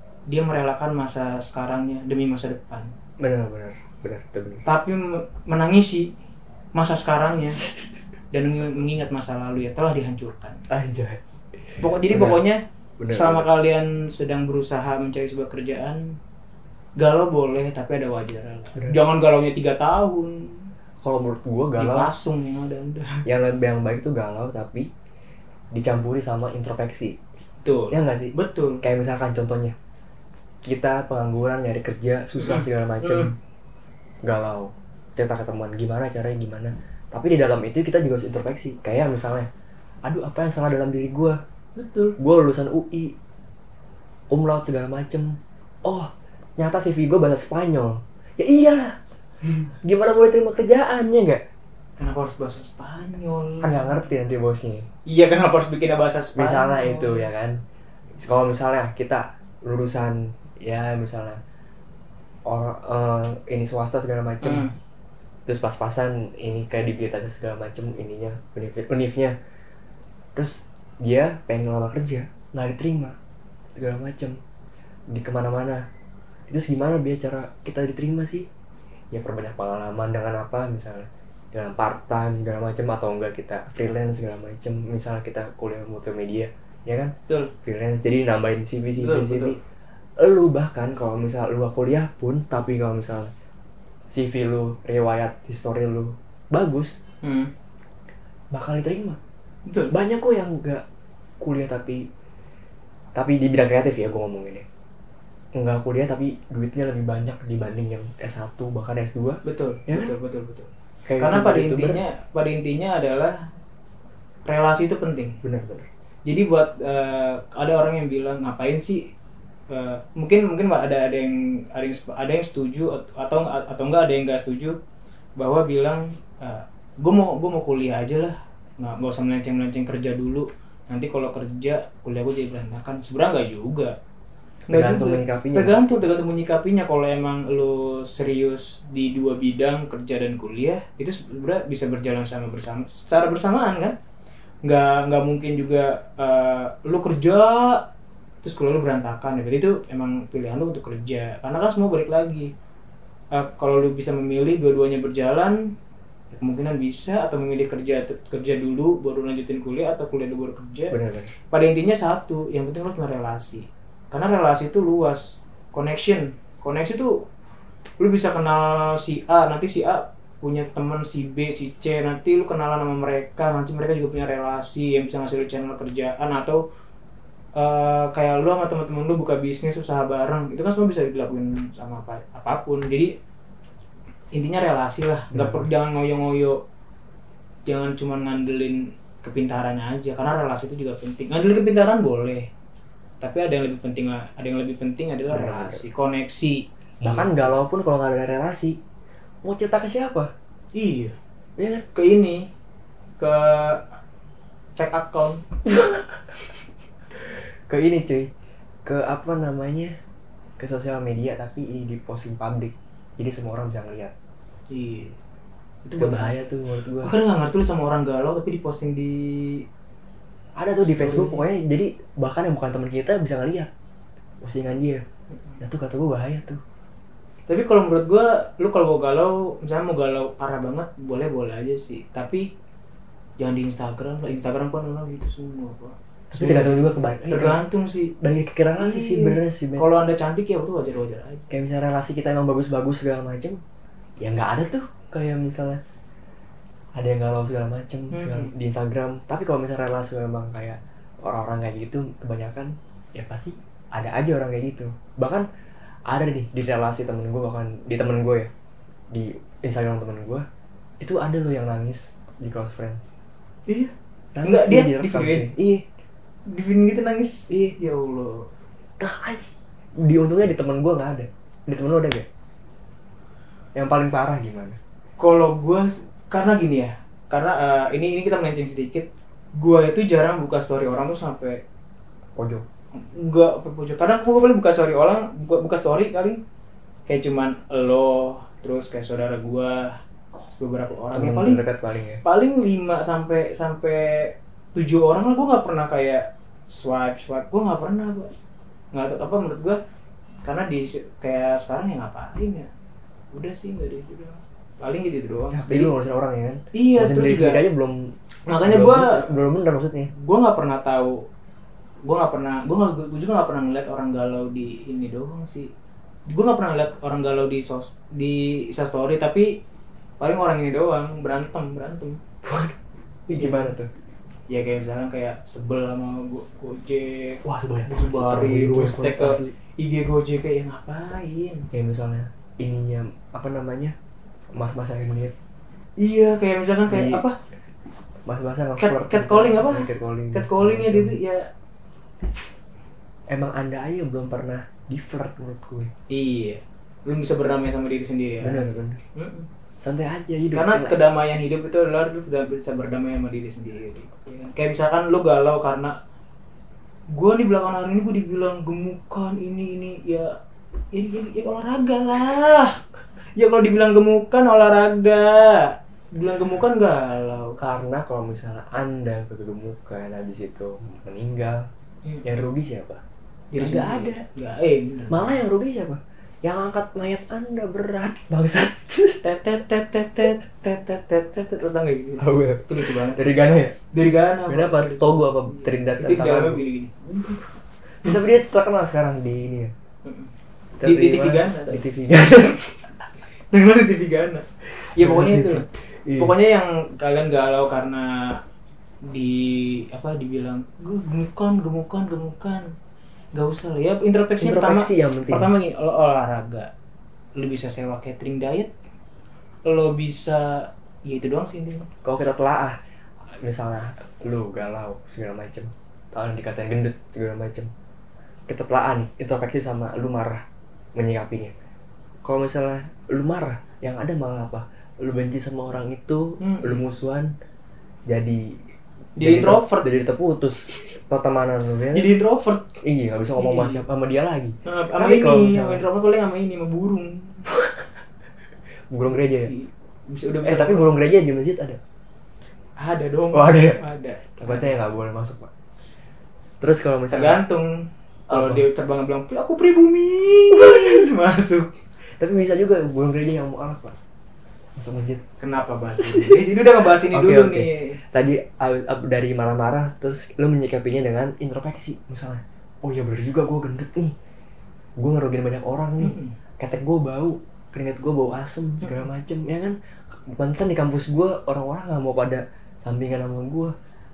dia merelakan masa sekarangnya demi masa depan benar benar benar itu benar tapi me- menangisi masa sekarangnya dan meng- mengingat masa lalu ya telah dihancurkan aja Pokok, jadi Iya, Benar. pokoknya benar selama benar. kalian sedang berusaha mencari sebuah kerjaan galau boleh tapi ada wajar lah. Benar. jangan galaunya tiga tahun kalau menurut gua galau langsung yang ada anda yang lebih yang baik tuh galau tapi dicampuri sama introspeksi betul ya nggak sih betul kayak misalkan contohnya kita pengangguran nyari kerja susah segala macem galau cerita ke teman gimana caranya gimana tapi di dalam itu kita juga harus introspeksi kayak misalnya aduh apa yang salah dalam diri gua betul gua lulusan UI umlaut segala macem oh nyata CV gua bahasa Spanyol ya iyalah gimana boleh terima kerjaannya nggak kenapa harus bahasa Spanyol kan nggak ngerti nanti bosnya iya kenapa harus bikin bahasa Spanyol misalnya itu ya kan kalau misalnya kita lulusan ya misalnya or, eh, ini swasta segala macem Hmm. terus pas-pasan ini kredibilitasnya segala macem ininya univ- univnya terus dia pengen ngelamar kerja nggak diterima segala macem di kemana-mana terus gimana biar cara kita diterima sih ya perbanyak pengalaman dengan apa misalnya dengan part time segala macem atau enggak kita freelance segala macem misalnya kita kuliah multimedia ya kan betul freelance jadi nambahin CV CV Betul, CV lu bahkan kalau misal lu nggak kuliah pun tapi kalau misal CV lu riwayat histori lu bagus Hmm. bakal diterima betul banyak kok yang nggak kuliah tapi tapi di bidang kreatif ya gue ngomongin ya nggak kuliah tapi duitnya lebih banyak dibanding yang S1 bahkan S2 betul Ya kan? betul betul betul kayak gitu, karena pada youtuber-youtuber. intinya pada intinya adalah relasi itu penting bener bener jadi buat eh, ada orang yang bilang ngapain sih Eh, mungkin mungkin ada ada yang ada yang ada yang setuju at- atau atau enggak ada yang enggak setuju bahwa bilang gue mau gue mau kuliah aja lah nggak nggak usah melenceng melenceng kerja dulu nanti kalau kerja kuliah gue jadi berantakan sebenarnya enggak juga Nggak Tergantung juga. menyikapinya. tergantung tergantung menyikapinya kalau emang lo serius di dua bidang kerja dan kuliah itu sebenarnya bisa berjalan sama bersama secara bersamaan kan nggak nggak mungkin juga eh, lu kerja terus kuliah lu berantakan ya berarti itu emang pilihan lu untuk kerja karena kan semua balik lagi Eh, kalau lu bisa memilih dua-duanya berjalan ya kemungkinan bisa atau memilih kerja kerja dulu baru lanjutin kuliah atau kuliah dulu baru kerja bener bener pada intinya satu yang penting lu punya relasi karena relasi itu luas connection connection tuh lu bisa kenal si A nanti si A punya teman si B si C nanti lu kenalan sama mereka nanti mereka juga punya relasi yang bisa ngasih lu channel kerjaan atau eh, kayak lu sama teman-teman lu buka bisnis usaha bareng itu kan semua bisa dilakuin sama apa- apapun jadi intinya relasi lah nggak Hmm. per- jangan ngoyo-ngoyo jangan cuma ngandelin kepintarannya aja karena relasi itu juga penting ngandelin kepintaran boleh tapi ada yang lebih penting lah ada yang lebih penting adalah Benar. relasi koneksi bahkan Iya. galau pun kalau nggak ada relasi mau cerita ke siapa iya ya kan ke ini ke fake account ke ini cuy ke apa namanya ke sosial media tapi ini di posting publik jadi semua orang bisa ngeliat iya itu itu buat bahaya tuh menurut gua Gua kan nggak ngerti lu sama orang galau tapi diposting di ada tuh di Story. Facebook pokoknya jadi bahkan yang bukan teman kita bisa ngeliat postingan dia nah tuh kata gua bahaya tuh tapi kalau menurut gua lu kalau mau galau misalnya mau galau parah banget boleh boleh aja sih tapi jangan di Instagram lah Instagram kan orang gitu semua pak tapi tergantung juga ke ba- tergantung sih dari kekirangan relasi sih Iya. bener sih Ben. kalau anda cantik ya itu wajar wajar aja kayak misalnya relasi kita emang bagus-bagus segala macem ya nggak ada tuh kayak misalnya ada yang galau segala macem segala- Mhm. di Instagram tapi kalau misalnya relasi emang kayak orang-orang kayak gitu kebanyakan ya pasti ada aja orang kayak gitu bahkan ada nih di relasi temen gue bahkan di temen gue ya di Instagram temen gue itu ada loh yang nangis di close friends iya nangis Nggak, dia direkam, di-videoin. cuy. iya di film gitu nangis ih ya allah Nah, anjing. Di untungnya di teman gua nggak ada. Di temen lu ada gak? Yang paling parah gimana? kalau gue karena gini ya karena eh, ini ini kita melenceng sedikit gue itu jarang buka story orang tuh sampai pojok nggak perpojok kadang gue paling buka story orang buka, buka story paling kayak cuman lo terus kayak saudara gua terus beberapa orang ya Temen paling dekat paling ya paling 5 sampai sampai 7 orang lah gua nggak pernah kayak swipe swipe gua nggak pernah gua nggak tahu apa menurut gua karena di kayak sekarang ya ngapain ya udah sih nggak ada itu doang paling gitu doang tapi Jadi- lu ngurusin orang ya kan iya Ngurusin terus diri juga sendiri aja belum makanya belum gua bener- belum bener maksudnya gue nggak pernah tahu gue nggak pernah gue nggak gue juga nggak pernah ngeliat orang galau di ini doang sih gue nggak pernah ngeliat orang galau di sos di instastory tapi paling orang ini doang berantem berantem Ih, gimana tuh ya kayak misalnya kayak sebel sama go gojek wah sebanyak Disebarin, terus tag ke- asli. ig gojek kayak ya ngapain kayak misalnya ininya apa namanya mas-mas yang menit iya kayak misalkan kayak Di- apa mas-mas yang Cat- flirt. catcalling apa? Iya, catcalling catcallingnya Macam. gitu ya emang anda aja yang belum pernah di flirt menurut gue iya belum bisa berdamai sama diri sendiri ya bener bener Mm-mm. santai aja hidup Karena relax. kedamaian hidup itu adalah lu udah bisa berdamai sama diri sendiri. ya kan? Kayak misalkan lu galau karena gua nih belakangan hari ini gua dibilang gemukan ini ini ya ya, ya, ya olahraga lah. Ya kalau dibilang gemukan olahraga. Bilang gemukan galau. karena kalau misalnya anda kegemukan habis itu meninggal Iya. yang rugi siapa Nggak Diri sendiri. ada. Nggak, eh bener. malah yang rugi siapa yang angkat mayat anda berat bangsat Tet tet tet tet tet tet tet tet tet tet tau nggak gitu. tahu ya Itu lucu banget. dari Ghana ya Dari Ghana. Iya. Ghana apa Togo apa Trinidad Itu Tobago? Ghana gini-gini. tapi dia terkenal sekarang di ini ya Di- di TV mana? Ghana. di TV Ghana Dengar di TV Ghana. Ya pokoknya itu. lah. Iya. Pokoknya yang kalian galau karena di apa dibilang "Gue gemukan gemukan gemukan gak usah lah ya introspeksi pertama Introspeksi yang penting. pertama gini, lo olahraga lo bisa sewa catering diet lo bisa ya itu doang sih intinya kalau kita telaah misalnya lu galau segala macem tahun dikatain gendut segala macem kita telaah nih introspeksi sama lu marah menyikapinya kalau misalnya lu marah yang ada malah apa lu benci sama orang itu Hmm. lu musuhan jadi Jadi introvert. ter- jadi terputus pertemanan lu ya jadi introvert iya nggak bisa ngomong sama Iya. siapa- sama dia lagi Nah, sama Tapi ini kalau sama misalnya- introvert paling sama ini sama burung burung gereja ya bisa udah Iya, bisa eh tapi burung gereja di masjid ada ada dong Oh, ada ya? ada tempatnya nggak boleh masuk pak terus kalau misalnya tergantung kalau Apa? dia terbang bilang aku pribumi masuk Tapi bisa juga burung gereja yang mualaf, Pak. Masuk masjid. kenapa bahas ini Eh, jadi udah ngebahas ini Oke, dulu oke. nih Tadi ab- ab- dari marah-marah terus lu menyikapinya dengan introspeksi misalnya. Oh iya bener juga gue gendut nih. Gue ngerugiin banyak orang nih. Mm-mm. Ketek gue bau, keringat gue bau asem segala macem ya kan. Mantan di kampus gue orang-orang nggak mau pada sampingan sama gue.